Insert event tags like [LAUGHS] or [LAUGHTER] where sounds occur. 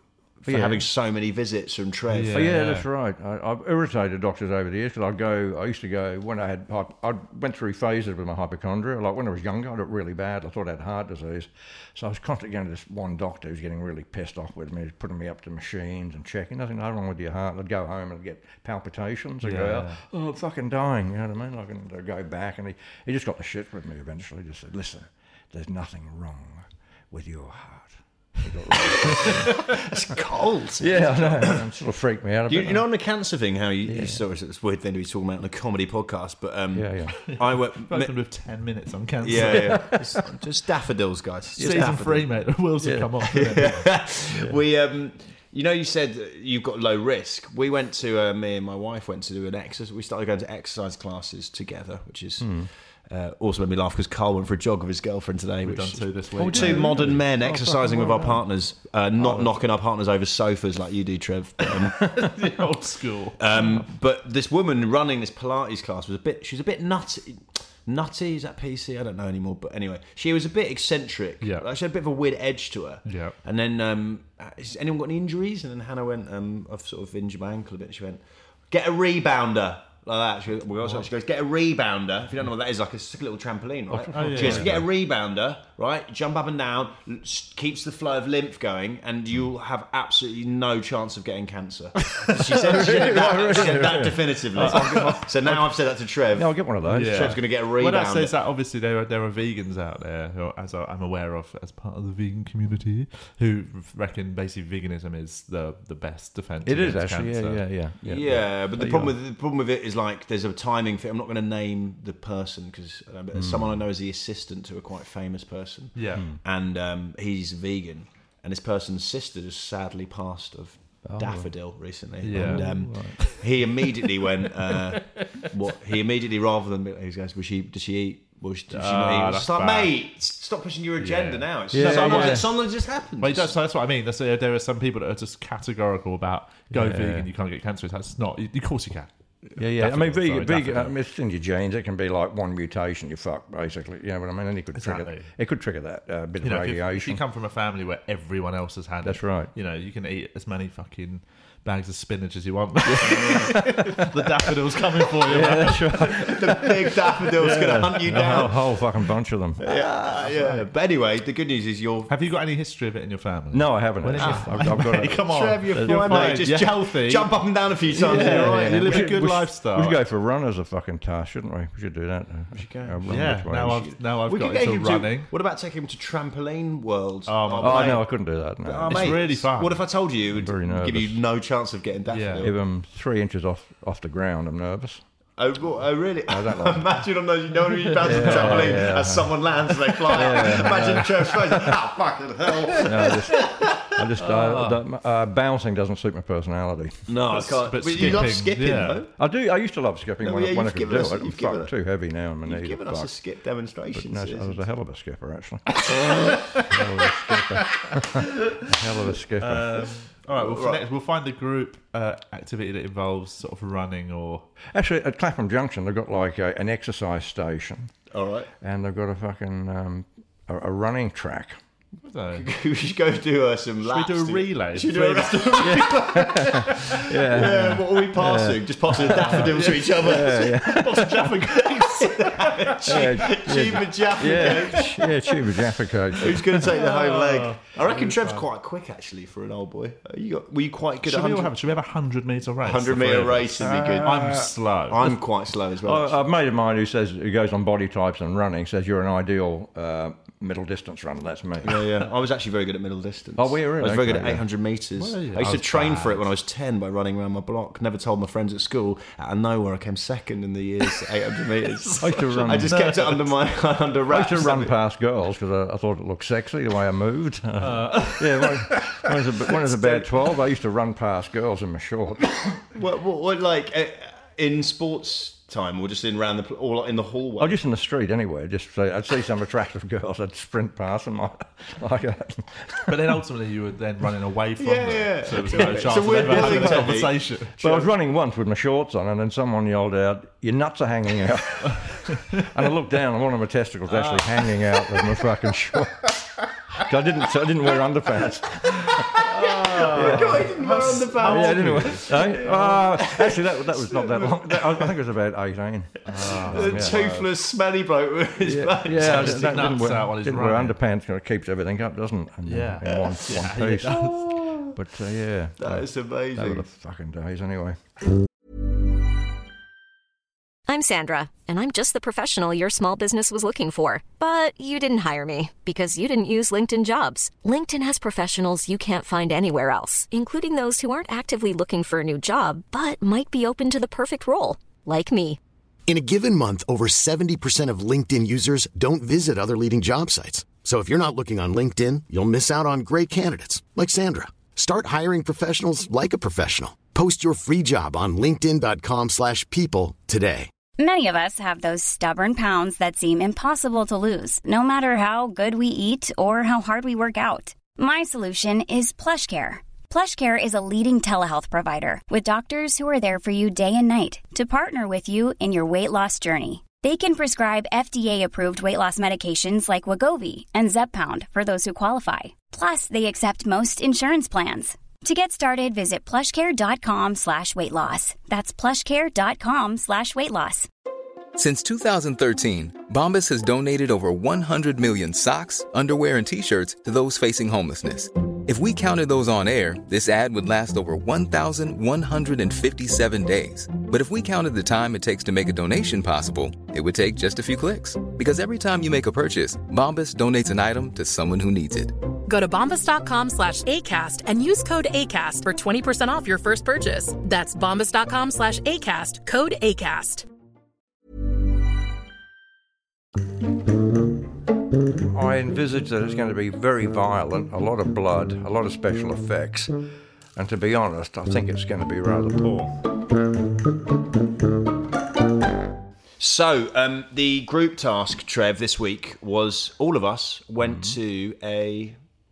for Yeah. having so many visits from Trev. Oh, Yeah. yeah, that's right. I, I've irritated doctors over the years because I go. I used to go when I had. hy- I went through phases with my hypochondria. Like when I was younger, I had it really bad. I thought I had heart disease, so I was constantly going to this one doctor who's getting really pissed off with me, He's putting me up to machines and checking. Nothing no wrong with your heart. I'd go home and get palpitations. I'd go, out, oh, I'm fucking dying. You know what I mean? I can I'd go back, and he, he just got the shit with me. Eventually, just said, listen, there's nothing wrong with your heart. He [LAUGHS] got really- It's cold. yeah, I know. and sort of freaked me out a You, bit. you know, on the cancer thing, how you, it's always it's a weird thing to be talking about on a comedy podcast, but um, Yeah, yeah. I work. [LAUGHS] Open with ten minutes on cancer. yeah, yeah. [LAUGHS] It's just daffodils, guys. It's Just Season daffodils. three, mate. [LAUGHS] The wheels have come off. [LAUGHS] haven't they? we um you know you said you've got low risk we went to uh, me and my wife went to do an exercise we started going to exercise classes together which is uh, also made me laugh because carl went for a jog with his girlfriend today we've done two this week. two Yeah. modern men exercising with our partners uh, not knocking our partners over sofas like you do trev but, um, [LAUGHS] The Old school. um, but this woman running this Pilates class was a bit. She was a bit nutty. Nutty is that PC? I don't know anymore. But anyway, she was a bit eccentric. Yeah. like she had a bit of a weird edge to her. Yeah. And then, um, has anyone got any injuries? And then Hannah went, um, I've sort of injured my ankle a bit. She went, get a rebounder. Like that, she goes, we also- she goes, get a rebounder. If you don't know what that is, like a, it's like a little trampoline, right? Oh, yeah, she goes, yeah. get a rebounder, right? Jump up and down, l- s- keeps the flow of lymph going, and you'll have absolutely no chance of getting cancer. She said, she said that, she said that definitively. [LAUGHS] so now I've said that to Trev. No, I'll get one of those. Trev's going to get a rebound. When I say that, obviously there are there are vegans out there, who, as I- I'm aware of, as part of the vegan community, who reckon basically veganism is the the best defense. It is against actually, cancer. yeah, yeah, yeah, yeah, but the problem with the problem with it is like there's a timing thing. I'm not going to name the person because uh, but someone I know is the assistant to a quite famous person. Yeah. and um, he's vegan, and this person's sister just sadly passed of Daffodil recently, Oh. Yeah. and um, Right. he immediately went. Uh, what he immediately rather than he goes, "Was she? Did she eat?" Well, she, did she not eat? Ah, It's that's like, bad. mate, stop pushing your agenda Yeah. now. It's Yeah, sometimes, yeah. sometimes it just happens. But that's, that's what I mean. That's, uh, there are some people that are just categorical about go Yeah. vegan, you can't get cancer. That's not. Of course you can. Yeah, yeah. I mean, Daffodil, vegan, sorry, vegan daffodil. I mean, it's in your genes. It can be like one mutation. You fuck, basically. You know what I mean? And it could trigger. Exactly. It could trigger that uh, bit You of know, if you, radiation. if you come from a family where everyone else has had it, That's right. You know, you can eat as many fucking bags of spinach as you want. [LAUGHS] the daffodil's coming for you. [LAUGHS] yeah, that's right. the [LAUGHS] big daffodil's going to hunt you A whole, down. whole fucking bunch of them. Yeah, yeah. But anyway, the good news is you're Have you got any history of it in your family? No, I haven't. actually. I've, [LAUGHS] I've got Hey, a, come on. Trev, you're fine, mate. Just You're ju- healthy. jump up and down a few times. Yeah, you're all yeah. right. You live a should- good we should- lifestyle. We should go for run as a fucking task, shouldn't we? We should do that. Uh, We should go. Yeah, now I've, now I've got into running. To, what about taking him to trampoline world? Oh, my- Oh mate. no, I couldn't do that. No. Oh, It's mate, really fun. What if I told you it would Very give nervous. you no chance of getting daffodil? if I'm three inches off off the ground, I'm [LAUGHS] nervous. Oh, well, oh, really? [LAUGHS] don't like it. Imagine on those, you know when you bounce on the trampoline as someone lands and they fly out. Imagine Trev's face. Oh, fucking hell. No, I just, I just Ah. uh, the- uh, bouncing doesn't suit my personality. No, I can't. but But you love skipping, skipping, yeah. though. I do. I used to love skipping No, when, I- yeah, when I you've could given do us- it. I'm you've given fucking too heavy now in my You've knees. given are us a fucked. skip demonstration. No, Susan. I was a hell of a skipper, [LAUGHS] actually. Hell of a skipper. Hell of a skipper. All right, well, for Right. next, we'll find the group uh, activity that involves sort of running or. actually, at Clapham Junction, they've got like a, an exercise station, All right. [LAUGHS] and they've got a fucking um, a, a running track. I [LAUGHS] don't know. we should go do uh, some we laps. do a to- relay? Should we do a Three- Yeah. Yeah, what are we passing? Just passing a daffodil [LAUGHS] to each other. [LAUGHS] Lots of Jaffa cakes. Tube- Tube of Jaffa cakes. Yeah, yeah, tube of Jaffa Cake. Who's going to take the home leg? [LAUGHS] I reckon Trev's quite quick actually for an old boy. Uh, You got, were you quite good Should at we all 100, have? Should we have a hundred meter race? 100 the three meter of race? us? Would be good. I'm slow. I'm quite slow as well. I, I've made a mine who says who goes on body types and running says you're an ideal uh, middle distance runner. That's me. actually. yeah, yeah. I was actually very good at middle distance. Oh, were you really? I was very good Okay, at yeah. 800 metres. Were you? I used I to was train for bad. it when I was 10 by running around my block. Never told my friends at school. Out of nowhere, I came second in the [LAUGHS] year's 800 metres. I used to run. I just kept it under my [LAUGHS] under I wraps. used to run past girls because I, I thought it looked sexy the way I moved. [LAUGHS] yeah, when, when I was ab- when I was about twelve, I used to run past girls in my shorts. [LAUGHS] What, what, what like uh, in sports time or just in round the pl- or like in the hallway? Or just in the street anyway. Just say, I'd see some attractive [LAUGHS] girls, I'd sprint past them [LAUGHS] like, like that. But then ultimately, you were then running away from Yeah, them. yeah. So there was Yeah, no it's chance a of weird ever having a building technique. conversation. But I was running once with my shorts on, and then someone yelled out, "Your nuts are [LAUGHS] hanging out!" and I looked down, and one of my testicles was actually Ah. hanging out of my fucking shorts. 'Cause I didn't, I didn't wear underpants. [LAUGHS] God, [LAUGHS] he didn't wear underpants. Oh, yeah, I didn't wear. Eh? Oh, actually, that, that was not that long. That- I think it was about [LAUGHS] eighteen. The toothless, smelly bloke with his yeah, Yeah, I Just didn't, stick didn't nuts wear, out while he's didn't wear running. underpants. 'cause It keeps everything up, doesn't it? And, uh, Yeah. in one, [LAUGHS] one piece. yeah. But uh, yeah, That is they were the amazing. fucking days anyway. I'm Sandra, and I'm just the professional your small business was looking for. But you didn't hire me because you didn't use LinkedIn jobs. LinkedIn has professionals you can't find anywhere else, including those who aren't actively looking for a new job but might be open to the perfect role, like me. In a given month, over 70% of LinkedIn users don't visit other leading job sites. So if you're not looking on LinkedIn, you'll miss out on great candidates like Sandra. Start hiring professionals like a professional. Post your free job on linkedin.com/people slash people today. Many of us have those stubborn pounds that seem impossible to lose, no matter how good we eat or how hard we work out. My solution is PlushCare. PlushCare is a leading telehealth provider with doctors who are there for you day and night to partner with you in your weight loss journey. They can prescribe FDA-approved weight loss medications like Wagovi and Zepbound for those who qualify. Plus, they accept most insurance plans. To get started, visit plushcare.com slash weight loss. That's plushcare.com slash weight loss. Since 2013, Bombas has donated over 100 million socks, underwear, and t shirts to those facing homelessness. If we counted those on air, this ad would last over 1,157 days. But if we counted the time it takes to make a donation possible, it would take just a few clicks. Because every time you make a purchase, Bombas donates an item to someone who needs it. Go to bombas.com slash ACAST and use code ACAST for 20% off your first purchase. That's bombas.com slash ACAST, code ACAST. I envisage that it's going to be very violent, a lot of blood, a lot of special effects. And to be honest, I think it's going to be rather poor. So, um, the group task, Trev, this week was all of us went Mm-hmm. to a